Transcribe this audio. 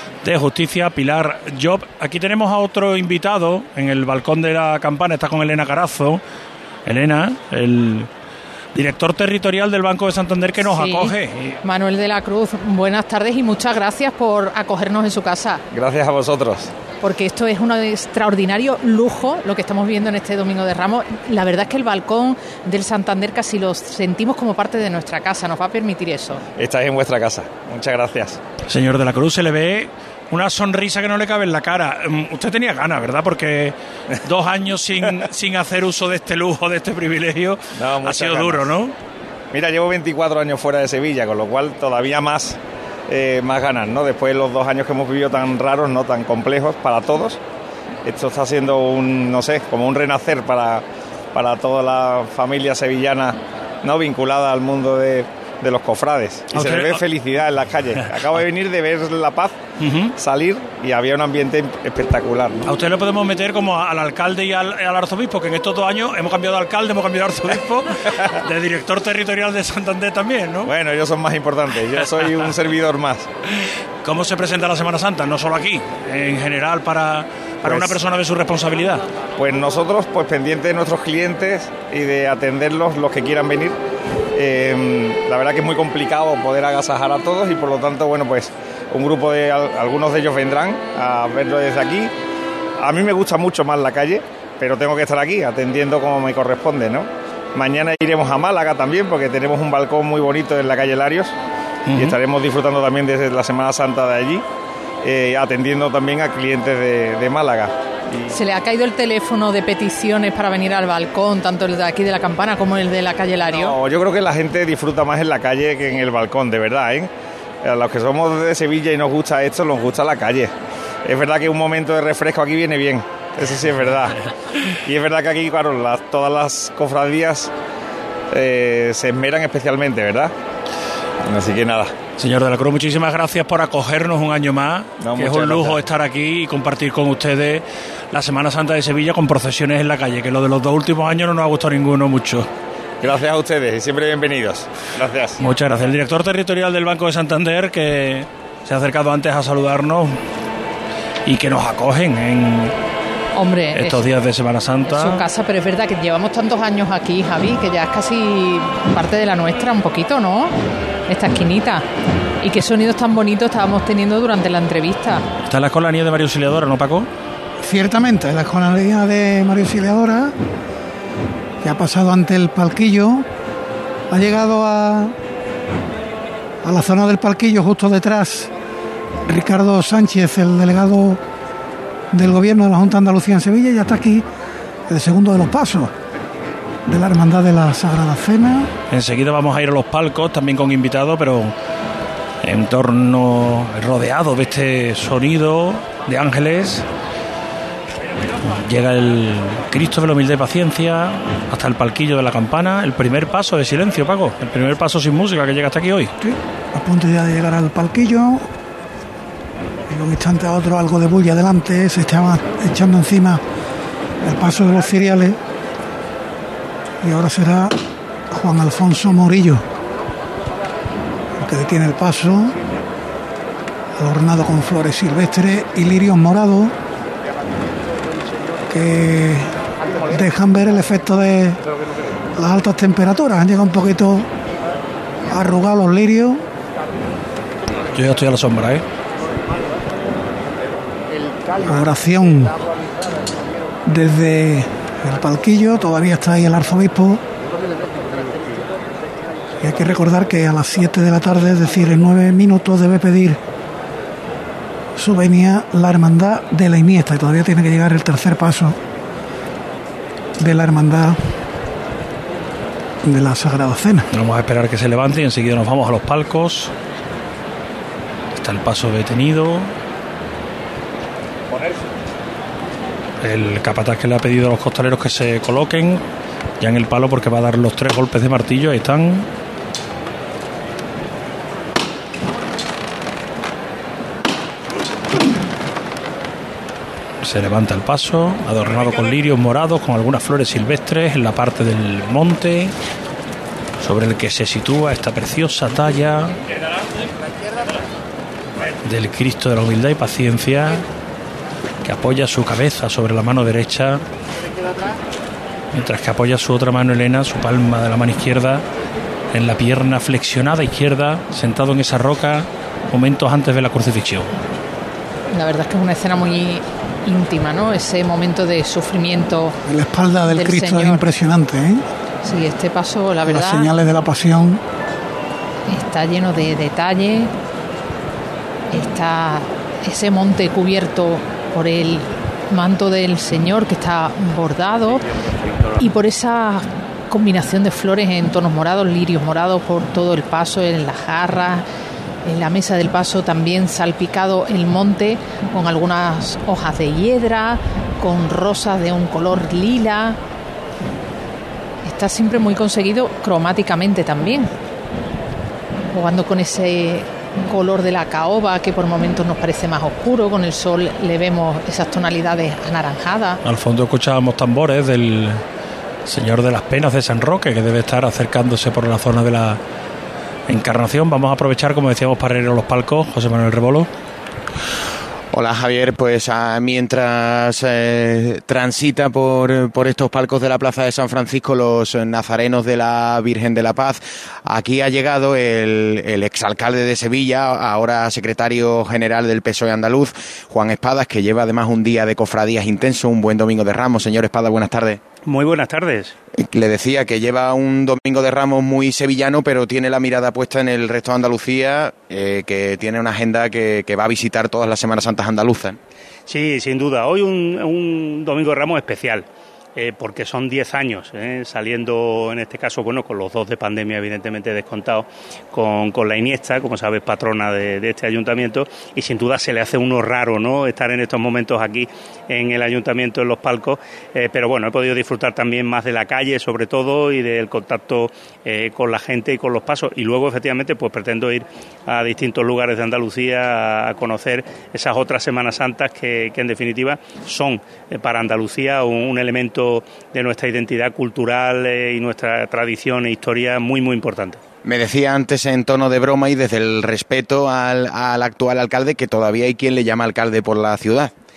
de Justicia, Pilar Job. Aquí tenemos a otro invitado en el balcón de la campana, está con Elena Carazo. Elena, el director territorial del Banco de Santander que nos Sí. acoge. Manuel de la Cruz, buenas tardes y muchas gracias por acogernos en su casa, Gracias a vosotros. porque esto es un extraordinario lujo lo que estamos viendo en este Domingo de Ramos. La verdad es que el balcón del Santander casi lo sentimos como parte de nuestra casa, nos va a permitir eso. Estáis en vuestra casa. Muchas gracias. Señor de la Cruz, se le ve una sonrisa que no le cabe en la cara. Mm, Usted tenía ganas, ¿verdad? Porque dos años sin, sin hacer uso de este lujo, de este privilegio, ha muchas sido ganas. duro, ¿no? Mira, llevo 24 años fuera de Sevilla, con lo cual todavía más, eh, más ganas, ¿no? Después de los dos años que hemos vivido tan raros, no tan complejos para todos. Esto está siendo un, no sé, como un renacer para, para toda la familia sevillana, ¿no? Vinculada al mundo de, de los cofrades. Y se le ve felicidad en las calles. Acabo de venir de ver La Paz salir y había un ambiente espectacular, ¿no? A usted le podemos meter como al alcalde y al, al arzobispo, que en estos dos años hemos cambiado de alcalde, hemos cambiado de arzobispo, de director territorial de Santander también, ¿no? Bueno, ellos son más importantes, yo soy un servidor más. ¿Cómo se presenta la Semana Santa? No solo aquí, en general para, para Pues- una persona de su responsabilidad? Pues nosotros, pues pendientes de nuestros clientes y de atenderlos los que quieran venir. Eh, la verdad que es muy complicado poder agasajar a todos y por lo tanto, bueno, pues un grupo de al- algunos de ellos vendrán a verlo desde aquí. A mí me gusta mucho más la calle, pero tengo que estar aquí atendiendo como me corresponde, ¿no? Mañana iremos a Málaga también porque tenemos un balcón muy bonito en la calle Larios y estaremos disfrutando también desde la Semana Santa de allí, eh, atendiendo también a clientes de, de Málaga. Se le ha caído el teléfono de peticiones para venir al balcón, tanto el de aquí de la campana como el de la calle Lario. No, yo creo que la gente disfruta más en la calle que en el balcón, de verdad, ¿eh? A los que somos de Sevilla y nos gusta esto, nos gusta la calle. Es verdad que un momento de refresco aquí viene bien, eso sí es verdad. Y es verdad que aquí, claro, todas las cofradías eh, se esmeran especialmente, ¿verdad? Así que nada. Señor de la Cruz, muchísimas gracias por acogernos un año más. No, que es un lujo gracias. estar aquí y compartir con ustedes la Semana Santa de Sevilla con procesiones en la calle, que lo de los dos últimos años no nos ha gustado ninguno mucho. Gracias a ustedes y siempre bienvenidos. Gracias. Muchas gracias. El director territorial del Banco de Santander, que se ha acercado antes a saludarnos y que nos acogen en Hombre, estos es- días de Semana es su Santa. casa, pero es verdad que llevamos tantos años aquí, Javi, que ya es casi parte de la nuestra, un poquito, ¿no? Esta esquinita. Y qué sonidos tan bonitos estábamos teniendo durante la entrevista. Está en la escolanía de María Auxiliadora, ¿no, Paco? Ciertamente, la escolaría de María Auxiliadora, que ha pasado ante el palquillo, ha llegado a, a la zona del palquillo justo detrás Ricardo Sánchez, el delegado del gobierno de la Junta de Andalucía en Sevilla, y ya está aquí el segundo de los pasos de la Hermandad de la Sagrada Cena. Enseguida vamos a ir a los palcos, también con invitados, pero en torno, rodeado de este sonido de ángeles. Llega el Cristo de la humildad y paciencia hasta el palquillo de la campana, el primer paso de silencio, Paco, el primer paso sin música que llega hasta aquí hoy. a punto ya de llegar al palquillo. De un instante a otro algo de bulla adelante, se estaba echando encima el paso de los cereales. Y ahora será Juan Alfonso Morillo, el que detiene el paso, adornado con flores silvestres y lirios morados, que dejan ver el efecto de las altas temperaturas. Han llegado un poquito arrugados los lirios. Yo ya estoy a la sombra, ¿eh? oración desde el palquillo, todavía está ahí el arzobispo. Y hay que recordar que a las 7 de la tarde, es decir, en 9 minutos, debe pedir su venia la hermandad de la Iniesta y todavía tiene que llegar el tercer paso de la hermandad de la Sagrada Cena. Vamos a esperar que se levante y enseguida nos vamos a los palcos. Está el paso detenido. El capataz que le ha pedido a los costaleros que se coloquen ya en el palo porque va a dar los tres golpes de martillo. Ahí están. Se levanta el paso, adornado con lirios morados, con algunas flores silvestres en la parte del monte, sobre el que se sitúa esta preciosa talla del Cristo de la humildad y paciencia, que apoya su cabeza sobre la mano derecha, mientras que apoya su otra mano Elena, su palma de la mano izquierda, en la pierna flexionada izquierda, sentado en esa roca, momentos antes de la crucifixión. La verdad es que es una escena muy íntima, ¿no? Ese momento de sufrimiento. La espalda del, Del Cristo es impresionante, ¿eh? Sí, este paso, la Las verdad, señales de la pasión. está lleno de detalle. Está ese monte cubierto por el manto del Señor que está bordado y por esa combinación de flores en tonos morados, lirios morados por todo el paso, en las jarras, en la mesa del paso también salpicado el monte con algunas hojas de hiedra, con rosas de un color lila. Está siempre muy conseguido cromáticamente también, jugando con ese color de la caoba que por momentos nos parece más oscuro, con el sol le vemos esas tonalidades anaranjadas. Al fondo escuchábamos tambores del Señor de las Penas de San Roque, que debe estar acercándose por la zona de la Encarnación. Vamos a aprovechar, como decíamos, para ir a los palcos. José Manuel Rebolo. Hola Javier, pues ah, mientras eh, transita por, por estos palcos de la Plaza de San Francisco los nazarenos de la Virgen de la Paz, aquí ha llegado el, el exalcalde de Sevilla, ahora secretario general del PSOE andaluz, Juan Espadas, que lleva además un día de cofradías intenso, un buen domingo de Ramos. Señor Espada, buenas tardes. Muy buenas tardes. Le decía que lleva un domingo de Ramos muy sevillano, pero tiene la mirada puesta en el resto de Andalucía, eh, que tiene una agenda que, que va a visitar todas las Semanas Santas andaluzas. Sí, sin duda. Hoy un, un domingo de Ramos especial. Eh, porque son 10 años, eh, saliendo en este caso, bueno, con los dos de pandemia evidentemente descontados, con, con la Iniesta, como sabes, patrona de, este ayuntamiento, y sin duda se le hace uno raro, ¿no?, estar en estos momentos aquí en el ayuntamiento, en los palcos, eh, pero bueno, he podido disfrutar también más de la calle, sobre todo, y del contacto con la gente y con los pasos, y luego, efectivamente, pues pretendo ir a distintos lugares de Andalucía a conocer esas otras Semanas Santas que, que en definitiva, son para Andalucía un, un elemento de nuestra identidad cultural eh, y nuestra tradición e historia muy, muy importante. Me decía antes en tono de broma y desde el respeto al, al actual alcalde que todavía hay quien le llama alcalde por la ciudad.